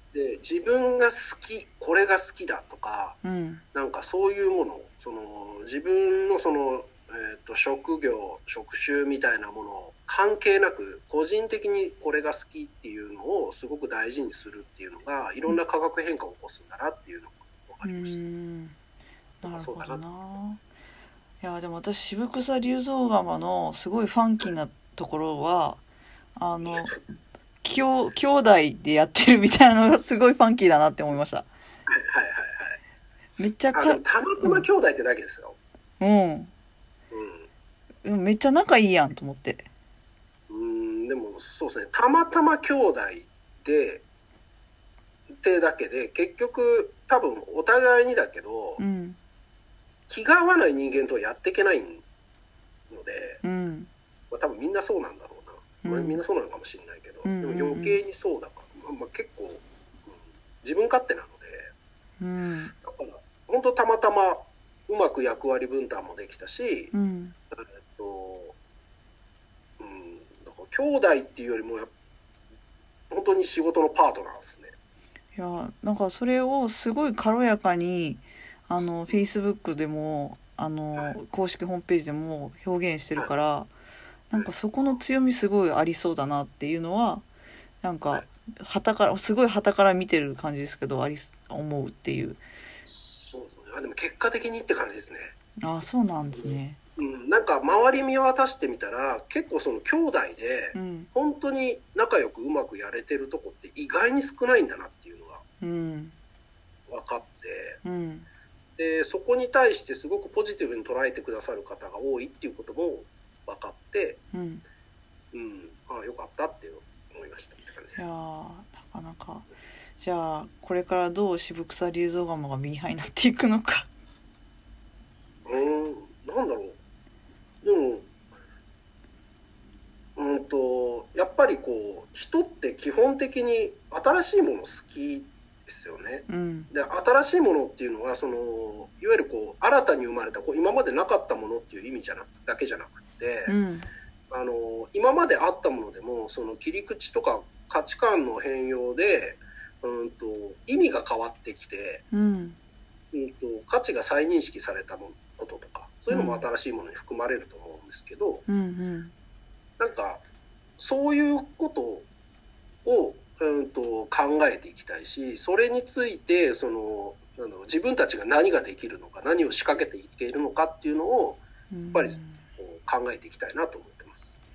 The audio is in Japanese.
で自分が好きこれが好きだとかうんなんかそういうものその自分のその、えー、と職業職種みたいなものを関係なく個人的にこれが好きっていうのをすごく大事にするっていうのがいろんな化学変化を起こすんだなっていうのが分かうりました。んなるほそどうだないやでも私渋草龍造釜のすごいファンキーなところはあの兄兄弟でやってるみたいなのがすごいファンキーだなって思いましたはいはいめっちゃはいかはい。あのたまたま兄弟ってだけですよ。うんうんうんめっちゃ仲いいやんと思ってうんでもそうですねたまたま兄弟でってだけで結局多分お互いにだけどうん気が合わない人間とはやっていけないので。うんまあ、多分みんなそうなんだろうな、うん俺みんなそうなのかもしれないけど、うんうんうんでも余計にそうだから、まあまあ、結構、うん自分勝手なのでうんだから本当たまたまうまく役割分担もできたし、うんえっとうん、だから兄弟っていうよりもやっ本当に仕事のパートナーですね。いやなんかそれをすごい軽やかにあのフェイスブックでもあはのい公式ホームページでも表現してるからなんかそこの強みすごいありそうだなっていうのはなんはかい旗からすごい旗から見てる感じですけどあり思うっていうそうですねあでも結果的にって感じですね。ああそうなんですねうん、なんか周り見渡してみたら結構その兄弟でうん本当に仲良くうまくやれてるとこって意外に少ないんだなっていうのがうん分かっうんてでそこに対してすごくポジティブに捉えてくださる方が多いっていうことも分かって、うんうん、ああよかったって思いましたって感じいでやーす。なかなかじゃあこれからどう渋草龍造釜がミーハーになっていくのかうーんなんだろうでもうんとやっぱりこう人って基本的に新しいもの好きですよね。うんで新しいものっていうのはそのいわゆるこう新たに生まれたこう今までなかったものっていう意味じゃなくだけじゃなくて、うんあの今まであったものでもその切り口とか価値観の変容で、うん、と意味が変わってきて、うんうん、と価値が再認識されたものこととかそういうのも新しいものに含まれると思うんですけど、うんうんなんかそういうことを、うん、と考えていきたいしそれについてそのなんだろう自分たちが何ができるのか何を仕掛けていけるのかっていうのをやっぱりこう考えていきたいなと思ってます。